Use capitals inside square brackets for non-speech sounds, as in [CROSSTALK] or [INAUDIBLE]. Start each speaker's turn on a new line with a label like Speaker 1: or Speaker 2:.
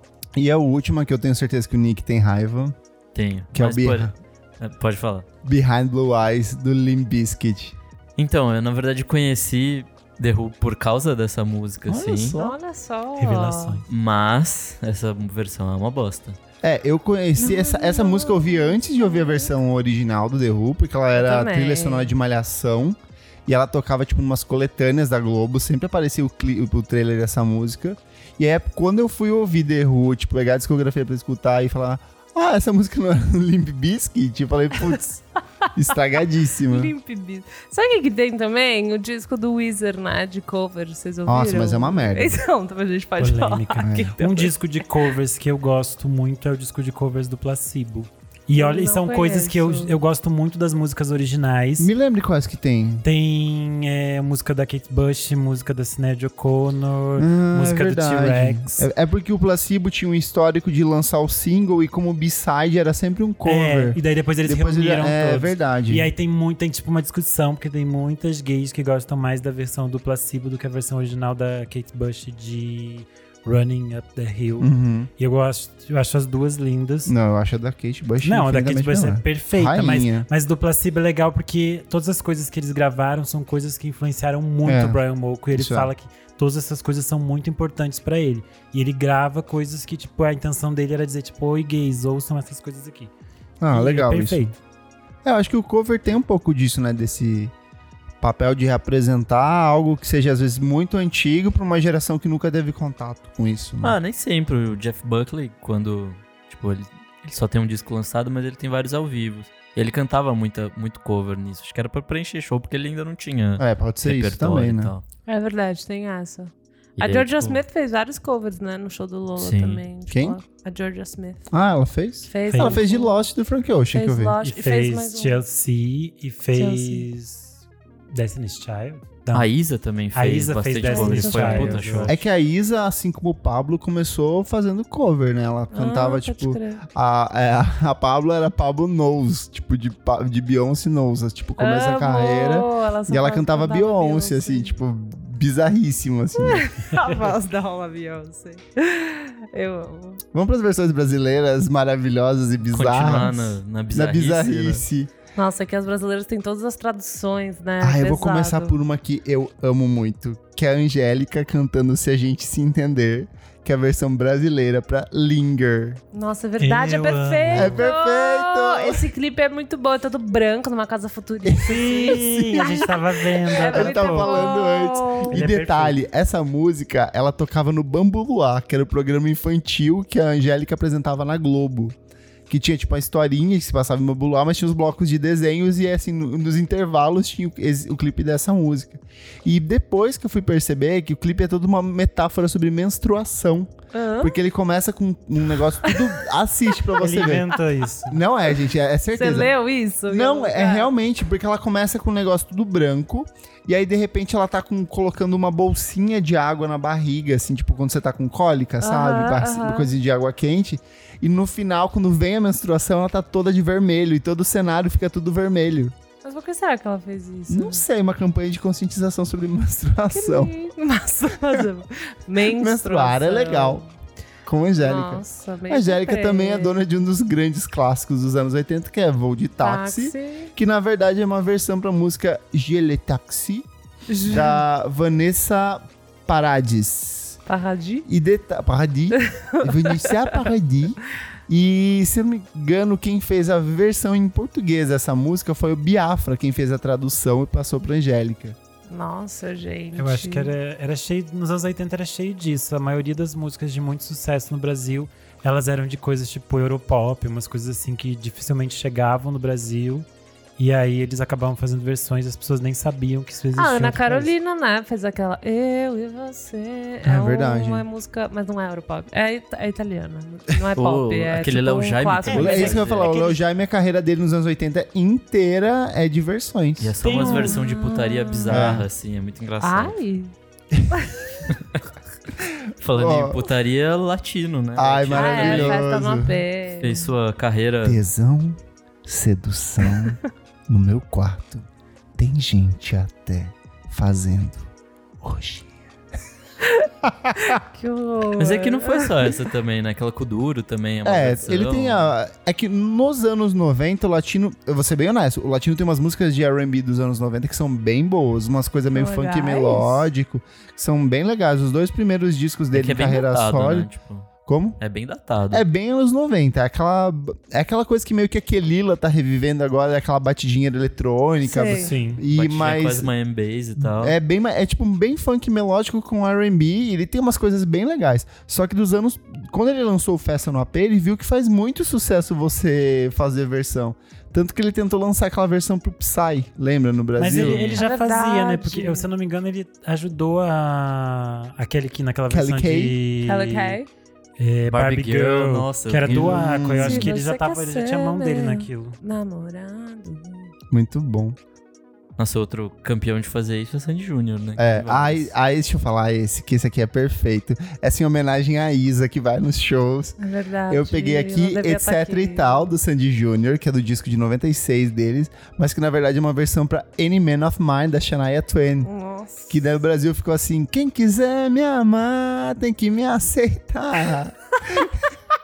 Speaker 1: E a última que eu tenho certeza que o Nick tem raiva,
Speaker 2: Tenho.
Speaker 1: que é o
Speaker 2: mas
Speaker 1: Birra.
Speaker 2: pode- é, pode falar.
Speaker 1: Behind Blue Eyes, do Limp Bizkit.
Speaker 2: Então, eu na verdade conheci The Who por causa dessa música,
Speaker 1: Olha
Speaker 2: assim.
Speaker 1: só.
Speaker 3: Olha só.
Speaker 4: Revelações.
Speaker 2: Mas essa versão é uma bosta.
Speaker 1: É, eu conheci essa, essa música, eu ouvi antes de ouvir a versão original do The Who, porque ela era a
Speaker 3: também.
Speaker 1: trilha sonora de Malhação. E ela tocava, tipo, umas coletâneas da Globo, sempre aparecia o, cli- o trailer dessa música. E aí, quando eu fui ouvir The Who, tipo, pegar a discografia pra escutar e falar, ah, essa música não era do Limp Bizkit, eu falei,
Speaker 3: [LAUGHS]
Speaker 1: putz, estragadíssima.
Speaker 3: Limp Bizkit. Sabe o que, que tem também? O disco do Weezer, né? De cover, vocês ouviram?
Speaker 1: Nossa, mas é uma merda.
Speaker 3: [LAUGHS] Então, talvez a gente pode
Speaker 4: Polêmica.
Speaker 1: É.
Speaker 3: [LAUGHS] falar. aqui
Speaker 4: Um
Speaker 3: também.
Speaker 4: disco de covers que eu gosto muito é o disco de covers do Placebo. E
Speaker 3: Eu
Speaker 4: olha, e
Speaker 3: não
Speaker 4: são coisas que eu,
Speaker 3: conheço.
Speaker 4: eu gosto muito das músicas originais.
Speaker 1: Me lembre quais que tem.
Speaker 4: Tem é, música da Kate Bush, música da Sinead O'Connor,
Speaker 1: Ah,
Speaker 4: música
Speaker 1: é
Speaker 4: do
Speaker 1: verdade.
Speaker 4: T-Rex.
Speaker 1: É, é porque o Placebo tinha um histórico de lançar o single e como B-side era sempre um cover.
Speaker 4: É, e daí depois eles
Speaker 1: Depois ele-
Speaker 4: reuniram
Speaker 1: é
Speaker 4: todos.
Speaker 1: verdade.
Speaker 4: E aí tem muito, tem tipo uma discussão, porque tem muitas gays que gostam mais da versão do Placebo do que a versão original da Kate Bush de Running Up the Hill.
Speaker 1: Uhum.
Speaker 4: E eu gosto, eu acho as duas lindas.
Speaker 1: Não, eu acho a da Kate Bush.
Speaker 4: Não, a da Kate
Speaker 1: infinitamente
Speaker 4: Bush é
Speaker 1: melhor.
Speaker 4: perfeita, mas,
Speaker 1: Rainha.
Speaker 4: mas do Placebo é legal porque todas as coisas que eles gravaram são coisas que influenciaram muito
Speaker 1: É,
Speaker 4: o Brian Molko. E ele
Speaker 1: isso é.
Speaker 4: fala que todas essas coisas são muito importantes pra ele. E ele grava coisas que, tipo, a intenção dele era dizer, tipo, oi gays, ouçam essas coisas aqui.
Speaker 1: Ah,
Speaker 4: E é
Speaker 1: legal isso.
Speaker 4: perfeito.
Speaker 1: É, eu acho que o cover tem um pouco disso, né? Desse papel de representar algo que seja às vezes muito antigo pra uma geração que nunca teve contato com isso. Né?
Speaker 2: Ah, nem sempre. O Jeff Buckley, quando. Tipo, ele, ele só tem um disco lançado, mas ele tem vários ao vivo. E ele cantava muita, muito cover nisso. Acho que era pra preencher show, porque ele ainda não tinha
Speaker 4: Ah,
Speaker 1: é, pode ser isso
Speaker 2: repertório
Speaker 1: também,
Speaker 2: e
Speaker 1: né?
Speaker 2: tal.
Speaker 3: É verdade, tem essa.
Speaker 2: E
Speaker 3: a
Speaker 2: aí,
Speaker 3: Georgia
Speaker 2: tipo,
Speaker 3: Smith fez vários covers, né? No show do Lola
Speaker 2: Sim.
Speaker 3: também. tipo,
Speaker 1: Quem?
Speaker 3: A Georgia Smith.
Speaker 1: Ah, ela fez?
Speaker 3: Fez. um
Speaker 1: Ela fez de Lost do Frank Ocean,
Speaker 3: Fez um.
Speaker 1: que eu vi.
Speaker 3: Lost
Speaker 4: E
Speaker 3: e fez mais
Speaker 4: fez
Speaker 3: um.
Speaker 4: Chelsea e fez Destiny's Child.
Speaker 1: Tá.
Speaker 4: Não.
Speaker 2: A Isa também
Speaker 4: A
Speaker 2: fez
Speaker 4: Isa fez
Speaker 2: bastante
Speaker 4: Destiny's
Speaker 2: cover. Isso foi um
Speaker 4: Child,
Speaker 2: puta show.
Speaker 1: É que a Isa, assim como o Pablo, começou fazendo cover, né? Ela cantava,
Speaker 3: Ah, pode
Speaker 1: tipo.
Speaker 3: crer.
Speaker 1: A, é, a Pablo era Pablo Knows, tipo, de, Pa- de Beyoncé Knows. Tipo, começa a
Speaker 3: Amo!
Speaker 1: carreira. E
Speaker 3: só
Speaker 1: ela
Speaker 3: fala-
Speaker 1: cantava Beyoncé, assim, tipo, bizarríssimo, assim.
Speaker 3: [LAUGHS] É. A voz da Ola Beyoncé. Eu amo.
Speaker 1: Vamos pras versões brasileiras maravilhosas e
Speaker 2: Continuar
Speaker 1: bizarras.
Speaker 2: na, na
Speaker 1: Na
Speaker 2: bizarrice. né?
Speaker 1: bizarrice.
Speaker 3: Nossa, é que as brasileiras têm todas as traduções, né?
Speaker 1: Ah, eu vou
Speaker 3: Pesado.
Speaker 1: começar por uma que eu amo muito, que é a Angélica cantando Se a gente se entender, que é a versão brasileira pra Linger.
Speaker 3: Nossa, é verdade,
Speaker 4: Eu
Speaker 3: é
Speaker 4: amo.
Speaker 3: perfeito!
Speaker 1: É perfeito!
Speaker 3: Esse clipe é muito bom, é todo branco, numa
Speaker 1: [LAUGHS]
Speaker 3: casa futurista.
Speaker 4: [LAUGHS]
Speaker 3: É
Speaker 4: Sim, a gente tava vendo.
Speaker 1: Ela
Speaker 3: muito
Speaker 1: tava
Speaker 3: bom.
Speaker 1: falando
Speaker 4: Ele
Speaker 1: e
Speaker 4: é
Speaker 1: detalhe, essa música ela tocava no Bambu Luar, que era o programa infantil que a Angélica apresentava na Globo. Que tinha, tipo, a historinha que se passava no Bambu Luar, mas tinha os blocos de desenhos e, assim, no- nos intervalos tinha o, esse- o clipe dessa música. E depois que eu fui perceber que o clipe é toda uma metáfora sobre menstruação.
Speaker 3: Hã?
Speaker 1: Porque ele começa com um negócio tudo... Assiste
Speaker 4: [LAUGHS]
Speaker 1: pra você
Speaker 4: Ele
Speaker 1: ver.
Speaker 4: inventou isso.
Speaker 1: Não é, gente, é, é
Speaker 3: Você
Speaker 1: certeza.
Speaker 3: leu isso? assim, em
Speaker 1: Não,
Speaker 3: algum
Speaker 1: é
Speaker 3: um lugar?
Speaker 1: realmente, porque ela começa com um negócio tudo branco, e aí de repente ela tá com, colocando uma bolsinha de água na barriga, assim, tipo quando você tá com cólica, sabe? Bar-
Speaker 3: aham.
Speaker 1: Uma coisinha de água quente. E no final, quando vem a menstruação, ela tá toda de vermelho, e todo o cenário fica tudo vermelho.
Speaker 3: Mas por que será que ela fez isso?
Speaker 1: Não sei, uma campanha de conscientização sobre [LAUGHS] menstruação.
Speaker 3: Nossa,
Speaker 1: Menstruar é legal. Com a Angélica.
Speaker 3: Nossa,
Speaker 1: a Angélica também é dona de um dos grandes clássicos dos anos 80, que é Voo de Táxi. que na verdade é uma versão pra música Gele Taxi da Vanessa Paradis.
Speaker 3: Parradi?
Speaker 1: E deta- Paradis, Vanessa Paradis. E se eu não me engano, quem fez a versão em português dessa música foi o Biafra, quem fez a tradução e passou pra Angélica.
Speaker 3: Nossa, gente.
Speaker 4: Eu acho que era, era cheio. Nos anos 80 era cheio disso. A maioria das músicas de muito sucesso no Brasil, elas eram de coisas tipo Europop, umas coisas assim que dificilmente chegavam no Brasil. E aí eles acabavam fazendo versões, as pessoas nem sabiam que isso existia.
Speaker 3: Ah, Ana
Speaker 4: no país.
Speaker 3: Carolina, né? Fez aquela Eu e Você.
Speaker 1: É verdade.
Speaker 3: Uma música, mas não é Europop. É, ita- é italiana. Não é
Speaker 2: Pô,
Speaker 3: pop. É
Speaker 2: aquele
Speaker 3: tipo
Speaker 2: Léo
Speaker 3: um
Speaker 2: Jaime
Speaker 3: clássico.
Speaker 2: também.
Speaker 1: é isso que eu ia falar,
Speaker 4: é
Speaker 1: o
Speaker 4: que
Speaker 1: Léo
Speaker 4: ele-
Speaker 1: Jaime, a carreira dele nos anos 80 inteira é de versões.
Speaker 2: E é só
Speaker 4: Tem
Speaker 2: umas
Speaker 4: um-
Speaker 2: versões de putaria bizarra, assim, é muito engraçado.
Speaker 3: Ai,
Speaker 2: Falando
Speaker 1: Ó.
Speaker 2: em putaria, latino, né?
Speaker 1: Ai,
Speaker 2: Latino
Speaker 3: ah, é,
Speaker 1: Maravilhoso.
Speaker 3: festa no pé.
Speaker 2: Fez sua carreira
Speaker 1: Tesão, sedução no meu quarto. Tem gente até fazendo hoje.
Speaker 3: Que horror.
Speaker 2: Mas é que não foi só essa também, né? Aquela Kuduro também é uma
Speaker 1: É,
Speaker 2: versão.
Speaker 1: ele tem a. É que nos anos 90, o latino. Eu vou ser bem honesto, o latino tem umas músicas de RB dos anos 90 que são bem boas, umas coisas meio funk
Speaker 3: Legais.
Speaker 1: melódico, que são bem legais. Os dois primeiros discos
Speaker 2: É
Speaker 1: dele,
Speaker 2: que é bem
Speaker 1: Carreira
Speaker 2: datado,
Speaker 1: Solo.
Speaker 2: né? Tipo,
Speaker 1: Como?
Speaker 2: é bem datado.
Speaker 1: É bem anos 90, é aquela, é aquela coisa que meio que a Kelila tá revivendo agora, é aquela batidinha eletrônica.
Speaker 3: Sei.
Speaker 4: Sim.
Speaker 1: E
Speaker 2: Batidinha é
Speaker 1: mais,
Speaker 2: quase Miami Bass e tal.
Speaker 1: É bem, ma- é tipo um bem funk melódico com R&B, e ele tem umas coisas bem legais. Só que dos anos, quando ele lançou o Festa no AP, ele viu que faz muito sucesso você fazer versão. Tanto que ele tentou lançar aquela versão pro Psy, lembra no
Speaker 4: Mas
Speaker 1: Brasil?
Speaker 4: ele, ele já
Speaker 3: É
Speaker 4: fazia, né?
Speaker 3: verdade.
Speaker 4: Porque, eu, se eu não me engano, ele ajudou a. Aquele que naquela
Speaker 1: Kelly
Speaker 4: versão
Speaker 1: Kay?
Speaker 4: de.
Speaker 3: Ela cai.
Speaker 4: É, Barbie,
Speaker 2: Barbie
Speaker 4: Girl,
Speaker 2: Girl, nossa,
Speaker 4: que era do
Speaker 2: horrível.
Speaker 4: Aqua. Eu acho
Speaker 3: Se
Speaker 4: que ele já
Speaker 3: você
Speaker 4: tava,
Speaker 3: quer
Speaker 4: ele já tinha a mão
Speaker 3: ser,
Speaker 4: dele
Speaker 3: né?
Speaker 4: naquilo.
Speaker 3: Namorado.
Speaker 1: Muito bom.
Speaker 2: Nossa, outro campeão de fazer isso é Sandy Júnior, né?
Speaker 1: É,
Speaker 2: Que
Speaker 1: ai,
Speaker 2: vários.
Speaker 1: ai, deixa eu falar esse, que esse aqui é perfeito. Essa em homenagem à Isa, que vai nos shows.
Speaker 3: É verdade.
Speaker 1: Eu peguei
Speaker 3: não
Speaker 1: aqui
Speaker 3: devia
Speaker 1: Etc
Speaker 3: tá aqui.
Speaker 1: e Tal, do Sandy Jr., que é do disco de 96 deles, mas que na verdade é uma versão pra Any Man of Mine, da Shania Twain.
Speaker 3: Nossa.
Speaker 1: Que daí o Brasil ficou assim: quem quiser me amar tem que me aceitar. [LAUGHS]